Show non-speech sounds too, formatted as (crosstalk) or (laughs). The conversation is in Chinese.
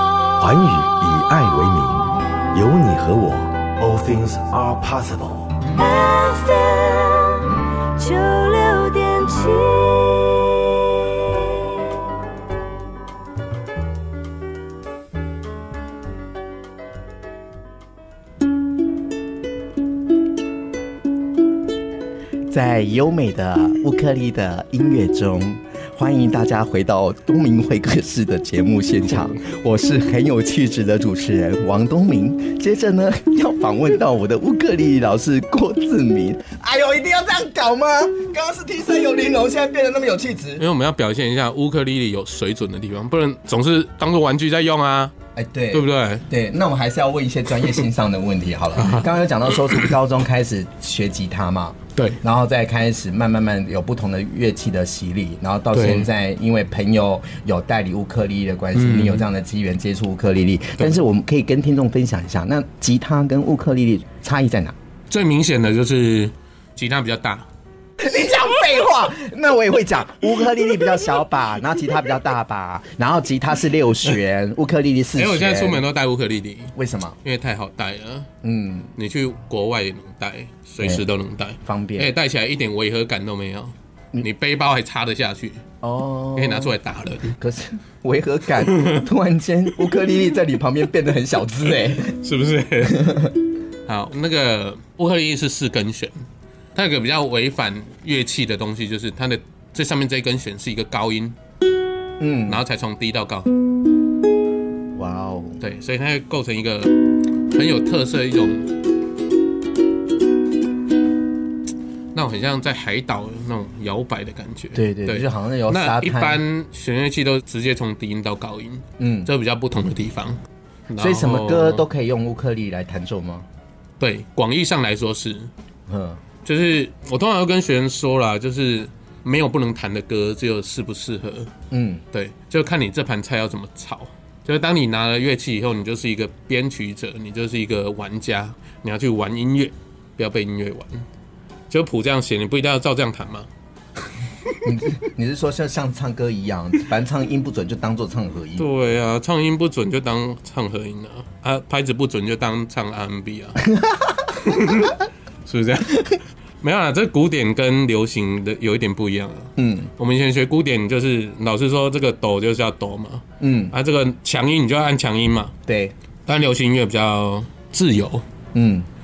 环宇以爱为名，有你和我，All things are possible。 FM 九六点七。在优美的乌克丽的音乐中，欢迎大家回到东明会客室的节目现场。我是很有气质的主持人王东明。接着呢，要访问到我的乌克丽老师郭志明。哎呦，一定要这样搞吗？刚刚是天生有玲珑，现在变得那么有气质因。为我们要表现一下乌克丽丽有水准的地方，不能总是当做玩具在用啊，哎，对，对不对？对，那我还是要问一些专业性上的问题好了。 (laughs) 刚刚有讲到说从高中开始学吉他嘛，对然后再开始慢慢慢有不同的乐器的洗礼，然后到对嗯现在，因为朋友有代理乌克丽丽的关系，你有这样的机缘接触乌克丽丽。但是我们可以跟听众分享一下，那吉他跟乌克丽丽差异在 (laughs) 哪？最明显的就是吉他比较大，你讲废话，那我也会讲。乌克丽丽比较小把，然后吉他比较大把，然后吉他是六弦，乌克丽丽四因弦。为我现在出门都带乌克丽丽，为什么？因为太好带了，嗯，你去国外也能带，随时都能带，方而且便嗯带起来一点违和感都没有，你背包还插得下去，哦可以拿出来打人，可是违和感，突然间乌克丽丽在你旁边变得很小资 (laughs) 哎、是不是？好，那个乌克丽丽是四根弦，它有个比较违反乐器的东西，就是它的最上面这一根弦是一个高音，嗯，然后才从低到高。哇哦，对，所以它会构成一个很有特色的一种，那种很像在海岛那种摇摆的感觉。对对就好像在摇沙那滩一般弦乐器都直接从低音到高音，嗯，这比较不同的地方。所以什么歌然后都可以用乌克丽丽来弹奏吗？对，广义上来说是，嗯，就是我通常会跟学生说啦，就是没有不能弹的歌，只有适不适合。嗯，对，就看你这盘菜要怎么炒。就是当你拿了乐器以后，你就是一个编曲者，你就是一个玩家，你要去玩音乐，不要被音乐玩。就谱这样写，你不一定要照这样弹嘛。你是说像像唱歌一 (laughs) 样，反正唱音不准就当做唱和音，对啊，唱音不准就当唱和音啊，啊拍子不准就当唱 R&B 啊， (laughs) 是不是这样？没有啊，这古典跟流行的有一点不一样啊。嗯我们以前学古典就是老师说这个抖就是要抖嘛，嗯，啊这个强音你就要按强音嘛，对，但流行音乐比较自由，嗯